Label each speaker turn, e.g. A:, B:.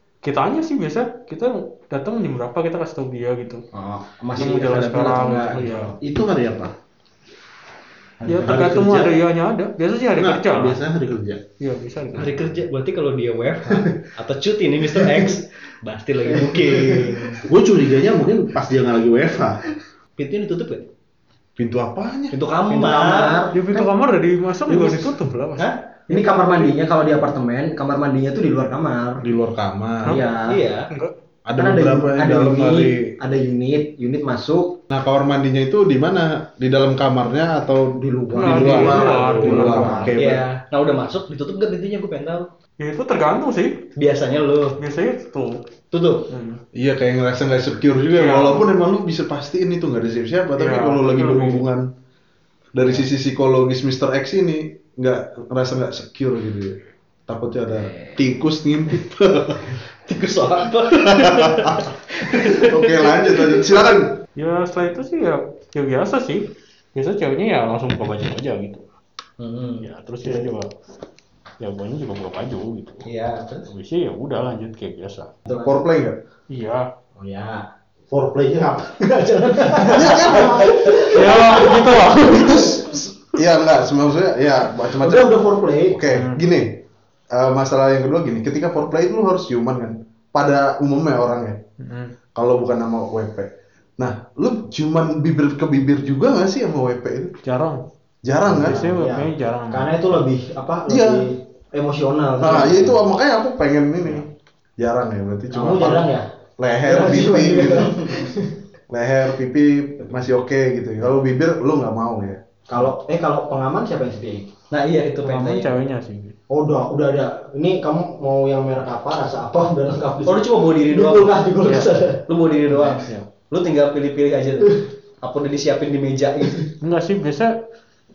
A: kitanya sih biasa kita datang jam berapa kita kasih tahu dia gitu.
B: Oh,
C: Masih
A: Yang mau jalan
C: ada bulan
A: sekarang,
C: enggak?
A: iya.
D: Itu hari apa?
A: Ya tergantung
D: kerja.
A: ada ianya ada. Biasa sih hari
D: Nggak,
A: kerja. lah.
D: Biasanya hari kerja.
A: Iya, bisa hari kerja.
B: hari kerja berarti kalau dia WFH atau cuti nih Mr. X pasti lagi booking
D: Gue curiganya mungkin pas dia nggak lagi WFH.
B: pintunya ditutup ya
E: Pintu apanya?
B: pintu kamar,
A: Ya pintu kamar udah dimasuk juga ditutup lah pasti.
B: Hah?
C: Ini kamar mandinya kalau di apartemen, kamar mandinya tuh di luar kamar.
E: Di luar kamar.
C: Iya.
B: iya
A: Enggak.
E: Ada
C: Kan
E: beberapa yang
C: ada
E: dalam kali.
C: unit, ada unit, unit masuk
E: Nah, kamar mandinya itu di mana? Di dalam kamarnya atau
C: di
A: Nah,
C: luar.
A: di luar,
E: Di
A: di
E: luar.
A: luar.
E: Oke,
B: iya nah udah masuk ditutup gak pintunya gue pengen tahu
A: Ya itu tergantung sih.
B: biasanya lo
A: Biasanya tuh. hmm.
B: tutup
E: Iya kayak ngerasa nggak secure juga ya.
A: Iya.
E: walaupun emang lu bisa pastiin itu nggak ada siapa-siapa tapi
A: Iya.
E: kalau lagi
A: Iya.
E: berhubungan dari sisi psikologis Mr. X ini nggak ngerasa nggak secure gitu ya. Takutnya ada tikus ngintip.
B: tikus soal apa
E: Oke lanjut lanjut silakan.
A: Ya setelah itu sih ya, ya biasa sih. Biasa ceweknya ya langsung buka baju aja gitu.
B: Hmm,
A: Ya terus dia juga ya guanya juga buka baju gitu.
B: iya terus
A: Habisnya ya udah lanjut kayak biasa.
E: Foreplay nggak?
A: Iya.
C: Oh ya.
D: Foreplaynya apa?
A: Ya gitu lah.
E: Iya nggak. Maksudnya ya macam-macam.
D: Udah udah foreplay.
C: Kan?
E: Oke gini Eh, masalah yang kedua gini. Ketika foreplay itu lu harus human kan. Pada umumnya orangnya.
A: Hmm,
E: Kalau bukan nama WP. Nah, lu cuman bibir ke bibir juga nggak sih sama WP itu?
A: Jarang.
E: Jarang kan?
A: Biasanya
C: Iya.
A: WP-nya jarang.
C: Karena itu lebih apa? Lebih
E: Iya.
C: emosional.
E: Nah, ya itu makanya aku pengen ini. Jarang ya berarti cuma
C: Kamu jarang ya? iya.
E: leher,
C: Jarang sih,
E: pipi
C: Bang.
E: gitu. leher, pipi masih oke gitu. Kalau bibir lu nggak mau ya.
C: Kalau eh kalau pengaman siapa yang sediain?
B: nah iya itu pengen
A: Pengen
B: tanya
A: ceweknya sih.
C: Oh, udah, udah ada. Ini kamu mau yang merek apa, rasa apa, udah lengkap.
B: oh lu cuma bawa diri
C: Di
B: doang
C: kulkas, di kulkas.
B: lu bawa diri doang lu tinggal pilih-pilih aja tuh apa udah disiapin di meja gitu
A: Enggak sih biasa